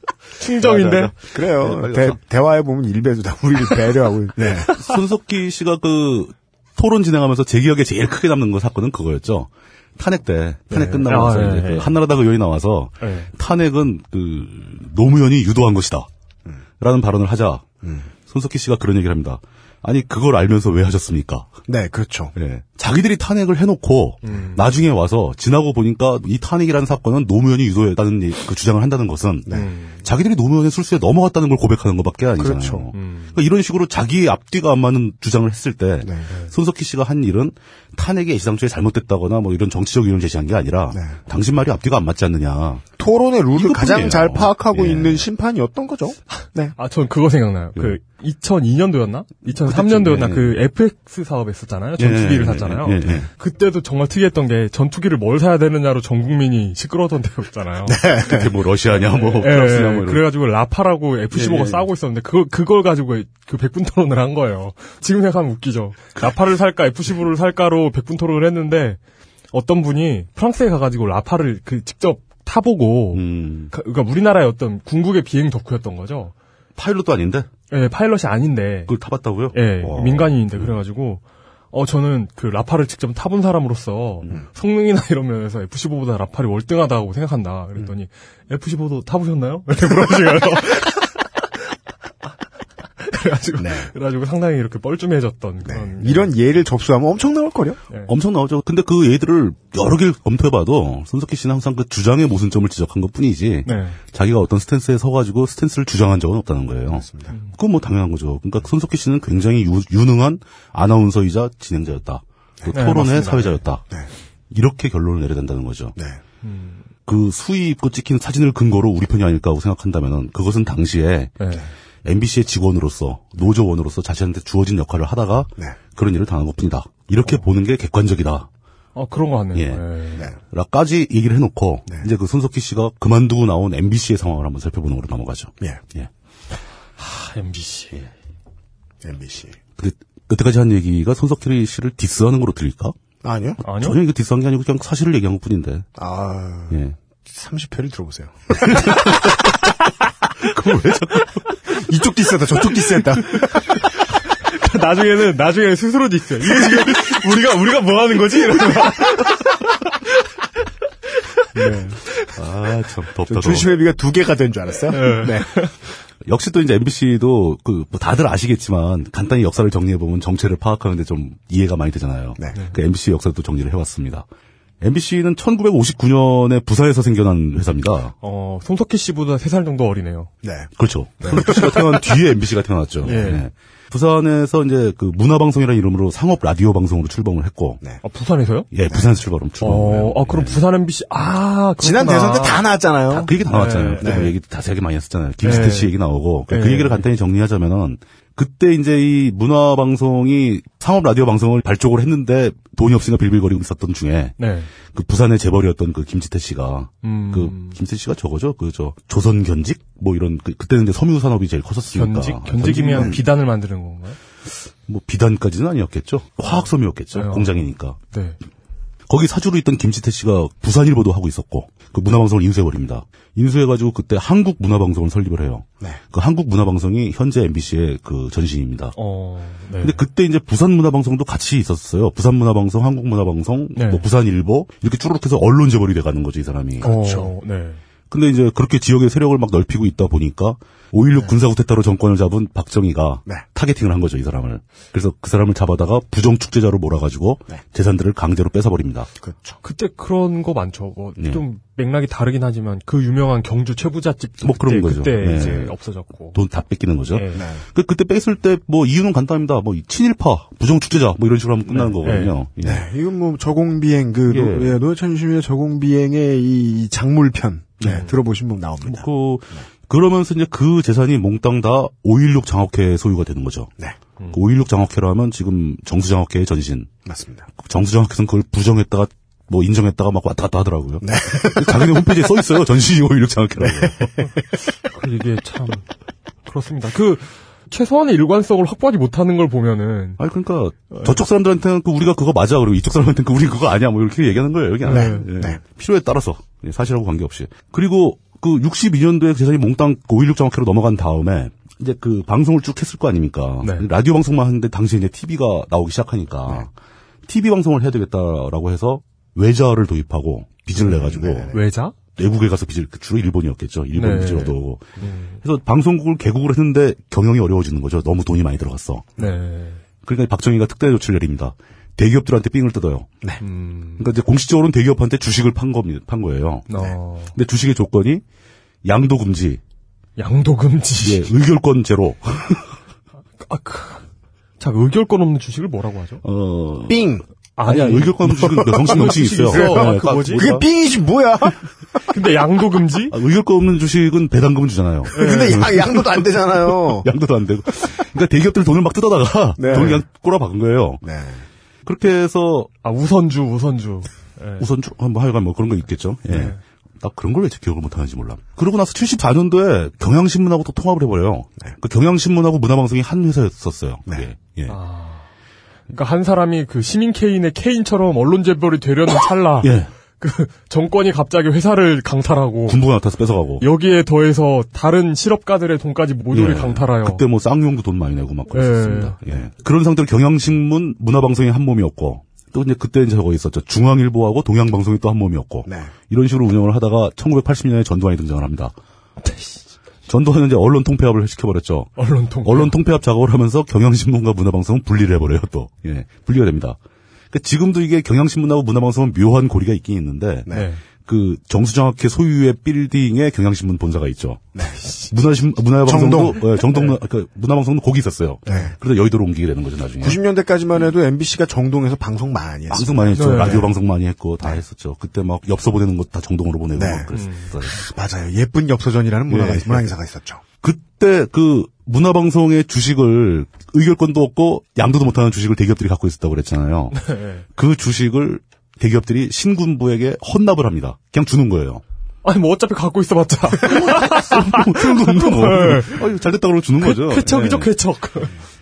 충정인데? 그래요. 빨리 대, 가서. 대화해보면 일배도 다 우리를 배려하고. 네. 손석기 씨가 그 토론 진행하면서 제 기억에 제일 크게 남는 거 사건은 그거였죠. 탄핵 때 탄핵 끝나고 나서 아, 이제 예, 그 예. 한나라당 의원이 나와서 예. 탄핵은 그 노무현이 유도한 것이다. 라는 발언을 하자 손석희 씨가 그런 얘기를 합니다. 아니 그걸 알면서 왜 하셨습니까? 네, 그렇죠. 예. 자기들이 탄핵을 해놓고 나중에 와서 지나고 보니까 이 탄핵이라는 사건은 노무현이 유도했다는 이- 그 주장을 한다는 것은 자기들이 노무현의 술수에 넘어갔다는 걸 고백하는 것밖에 아니잖아요. 그렇죠. 그러니까 이런 식으로 자기의 앞뒤가 안 맞는 주장을 했을 때 손석희 씨가 한 일은 탄핵의 이상초에 잘못됐다거나 뭐 이런 정치적 이유를 제시한 게 아니라 네. 당신 말이 앞뒤가 안 맞지 않느냐. 토론의 룰을 이것뿐이에요. 가장 잘 파악하고 예. 있는 심판이었던 거죠. 네. 아, 전 그거 생각나요. 그, 2002년도였나? 2003년도였나? 예. 그, FX 사업 했었잖아요. 예, 전투기를 예, 샀잖아요. 예, 예. 그때도 정말 특이했던 게, 전투기를 뭘 사야 되느냐로 전 국민이 시끄러웠던 때였잖아요. 그렇게 뭐 러시아냐 뭐 예, 프랑스냐 뭐 이런. 그래가지고 라파라고 F-15가 예, 예. 싸우고 있었는데 그걸 그걸 가지고 그 백분 토론을 한 거예요. 지금 생각하면 웃기죠. 라파를 살까 F-15를 살까로 백분 토론을 했는데 어떤 분이 프랑스에 가가지고 라파를 그 직접 타보고 음, 가- 그러니까 우리나라의 어떤 궁극의 비행 덕후였던 거죠. 파일럿도 아닌데 예, 파일럿이 아닌데 그걸 타봤다고요? 예, 와. 민간인인데 그래가지고 어 저는 그 라파를 직접 타본 사람으로서 성능이나 이런 면에서 F15보다 라파를 월등하다고 생각한다. 그랬더니 F15도 타보셨나요? 이렇게 물어보시고요. 그래가지고 그래가지고 상당히 이렇게 뻘쭘해졌던 그런 이런 예를 접수하면 엄청 나올 거요 네. 엄청 나오죠. 근데 그 얘들을 여러 개를 검토해봐도 손석희 씨는 항상 그 주장의 모순점을 지적한 것 뿐이지 네. 자기가 어떤 스탠스에 서가지고 스탠스를 주장한 적은 없다는 거예요. 맞습니다. 그건 뭐 당연한 거죠. 그러니까 손석희 씨는 굉장히 유, 능한 아나운서이자 진행자였다. 네, 또 토론의 맞습니다. 사회자였다. 이렇게 결론을 내려야 된다는 거죠. 네. 그 수입고 찍힌 사진을 근거로 우리 편이 아닐까 하고 생각한다면 그것은 당시에 네. MBC의 직원으로서 노조원으로서 자신한테 주어진 역할을 하다가 네. 그런 일을 당한 것뿐이다. 이렇게 보는 게 객관적이다. 어 그런 거 같네요. 예. 예. 라까지 얘기를 해놓고 이제 그 손석희 씨가 그만두고 나온 MBC의 상황을 한번 살펴보는 걸로 넘어가죠. 예. 예. 아, MBC. MBC. 근데 그때까지 한 얘기가 손석희 씨를 디스하는 걸로 들릴까? 아니요? 아니요. 전혀 이거 디스한 게 아니고 그냥 사실을 얘기한 것 뿐인데. 아, 예. 30회를 들어보세요. 그걸 왜 자꾸. 이쪽 디스했다, 저쪽 디스했다. 나중에는 나중에 스스로 디스. 이게 지금 우리가 우리가 뭐 하는 거지? 이러면서 아, 참 덥다. 조심해비가 두 개가 된 줄 알았어요? 그. 예. 네. 역시 또 이제 MBC도 그, 뭐 다들 아시겠지만 간단히 역사를 정리해보면 정체를 파악하는데 좀 이해가 많이 되잖아요. 네. 그 MBC 역사도 또 정리를 해왔습니다. MBC는 1959년에 부사에서 생겨난 회사입니다. 어 손석희 씨보다 3살 정도 어리네요. 네. 그렇죠. MBC가 태어난 뒤에 MBC가 태어났죠. 예. 네. 부산에서 이제 그 문화방송이라는 이름으로 상업 라디오 방송으로 출범을 했고, 네. 아 부산에서요? 예, 부산에서 출범, 출범을 예. 해요. 어, 아, 그럼 부산 MBC, 아, 그렇구나. 지난 대선 때 다 나왔잖아요. 다, 그 얘기 다 나왔잖아요. 그때 뭐 얘기 자세하게 많이 했었잖아요. 김스태 씨 얘기 나오고 그 네. 얘기를 간단히 정리하자면은 그때 이제 이 문화 방송이 상업 라디오 방송을 발족을 했는데 돈이 없으니까 빌빌거리고 있었던 중에 네. 그 부산의 재벌이었던 그 김지태 씨가 음. 그 김지태 씨가 저거죠 그 저 조선 견직 뭐 이런 그, 때는 이제 섬유 산업이 제일 컸었으니까 그러니까 견직? 견직이면 견직이면 비단을 만드는 건가요? 뭐 비단까지는 아니었겠죠 화학 섬유였겠죠 네. 공장이니까 네. 거기 사주로 있던 김지태 씨가 부산일보도 하고 있었고 그 문화방송을 인수해버립니다. 인수해가지고 그때 한국문화방송을 설립을 해요. 네. 그 한국문화방송이 현재 MBC의 그 전신입니다. 어, 네. 근데 그때 이제 부산문화방송도 같이 있었어요. 부산문화방송, 한국문화방송, 네. 뭐 부산일보 이렇게 쭈르륵해서 언론 재벌이 돼가는 거죠 이 사람이. 그렇죠. 네. 근데 이제 그렇게 지역의 세력을 막 넓히고 있다 보니까 5.16 군사구태타로 정권을 잡은 박정희가 네. 타겟팅을 한 거죠 이 사람을. 그래서 그 사람을 잡아다가 부정축제자로 몰아가지고 재산들을 강제로 뺏어버립니다. 네. 그렇죠. 그때 그런 거 많죠. 뭐, 좀 맥락이 다르긴 하지만 그 유명한 경주 최부잣집도 뭐 그때, 그런 거죠. 그때 네. 이제 없어졌고. 돈 다 뺏기는 거죠. 네. 그, 그때 뺐을 때, 뭐, 이유는 간단합니다. 뭐, 이 친일파, 부정축제자, 뭐, 이런 식으로 하면 끝나는 거거든요. 예. 네. 이건 뭐 저공비행, 그, 노, 예. 예, 노천심의 저공비행의 이, 이 작물편. 네. 들어보시면 나옵니다. 그, 그러면서 이제 그 재산이 몽땅 다 5.16 장학회 소유가 되는 거죠. 네. 그5.16 장학회라면 지금 정수장학회의 전신. 맞습니다. 정수장학회는 그걸 부정했다가, 뭐, 인정했다가 막 왔다 갔다 하더라고요. 자기네 홈페이지에 써 네. 있어요. 전신이 5.16 장학회라고. 그 이게 참, 그렇습니다. 그, 최소한의 일관성을 확보하지 못하는 걸 보면은 아니 그러니까 저쪽 사람들한테는 그 우리가 그거 맞아 그리고 이쪽 사람한테는 그 우리 그거 아니야 뭐 이렇게 얘기하는 거예요 여기 안 네, 네, 필요에 따라서 예, 사실하고 관계없이 그리고 그 62년도에 재산이 몽땅 5.16 정확회로 넘어간 다음에 이제 그 방송을 쭉 했을 거 아닙니까 네. 라디오 방송만 하는데 당시에 이제 TV가 나오기 시작하니까 TV 방송을 해야 되겠다라고 해서 외자를 도입하고 빚을 내가지고 외자? 외국에 가서 빚을 그 주로 일본이었겠죠. 일본 네. 빚을 얻어오고. 그래서 방송국을 개국을 했는데 경영이 어려워지는 거죠. 너무 돈이 많이 들어갔어. 네. 그러니까 박정희가 특대 조치를 내립니다. 대기업들한테 삥을 뜯어요. 음. 그러니까 이제 공식적으로는 대기업한테 주식을 판 겁니다. 판 거예요. 어. 근데 주식의 조건이 양도 금지, 양도 예, 금지. 의결권 제로. 아, 크. 자, 의결권 없는 주식을 뭐라고 하죠? 어 삥. 아니야 의결권 주식은 그러니까 정신 명칭이 있어요. 있어. 예, 아, 그 딱 뭐지? 보자. 그게 삥이지 뭐야? 근데 양도 금지? 아, 의결권 없는 주식은 배당금 주잖아요. 네. 근데 양, 양도도 안 되잖아요. 양도도 안 되고. 그러니까 대기업들 돈을 막 뜯어다가 네. 돈을 그냥 꼬라 박은 거예요. 네. 그렇게 해서 아, 우선주, 우선주. 예. 우선 주, 뭐 하여간 뭐 그런 거 있겠죠. 예. 나 그런 걸 왜 기억을 못하는지 몰라. 그러고 나서 74년도에 경향신문하고 또 통합을 해버려요. 그 경향신문하고 문화방송이 한 회사였었어요. 그게. 예. 그러니까 한 사람이 그 시민 케인의 케인처럼 언론 재벌이 되려는 찰나. 예. 그 정권이 갑자기 회사를 강탈하고 군부가 나타나서 뺏어가고. 여기에 더해서 다른 실업가들의 돈까지 모조리 예. 강탈하여. 그때 뭐 쌍용도 돈 많이 내고 막 그랬었습니다. 예. 그런 상태로 경향신문, 문화방송이 한 몸이었고. 또 이제 그때 이제 저거 있었죠. 중앙일보하고 동양방송이 또 한 몸이었고. 네. 이런 식으로 운영을 하다가 1980년에 전두환이 등장을 합니다. 전두환은 이제 언론 통폐합을 시켜버렸죠. 언론 통. 언론 통폐합 작업을 하면서 경향신문과 문화방송은 분리를 해버려요, 또. 예, 분리가 됩니다. 그러니까 지금도 이게 경향신문하고 문화방송은 묘한 고리가 있긴 있는데, 네. 그 정수정학회 소유의 빌딩에 경향신문 본사가 있죠. 문화신, 문화방송도, 정동. 정동, 그 문화방송도 거기 있었어요. 그래서 여의도로 옮기게 되는 거죠, 나중에. 90년대까지만 해도 MBC가 정동에서 방송 많이 했어요. 방송 많이 했죠. 네. 라디오 방송 많이 했고, 다 했었죠. 그때 막 엽서 보내는 거 다 정동으로 보내고 네. 막 그랬었어요. 맞아요. 예쁜 엽서전이라는 문화가, 그렇죠. 예. 문화행사가 있었죠. 그때 그 문화방송의 주식을 의결권도 없고 양도도 못하는 주식을 대기업들이 갖고 있었다고 그랬잖아요. 그 주식을 대기업들이 신군부에게 헌납을 합니다. 그냥 주는 거예요. 아니 뭐 어차피 갖고 있어봤자 신군부 뭐. 아유, 잘 됐다 그러고 주는 거죠. 쾌척이죠 예. 쾌척.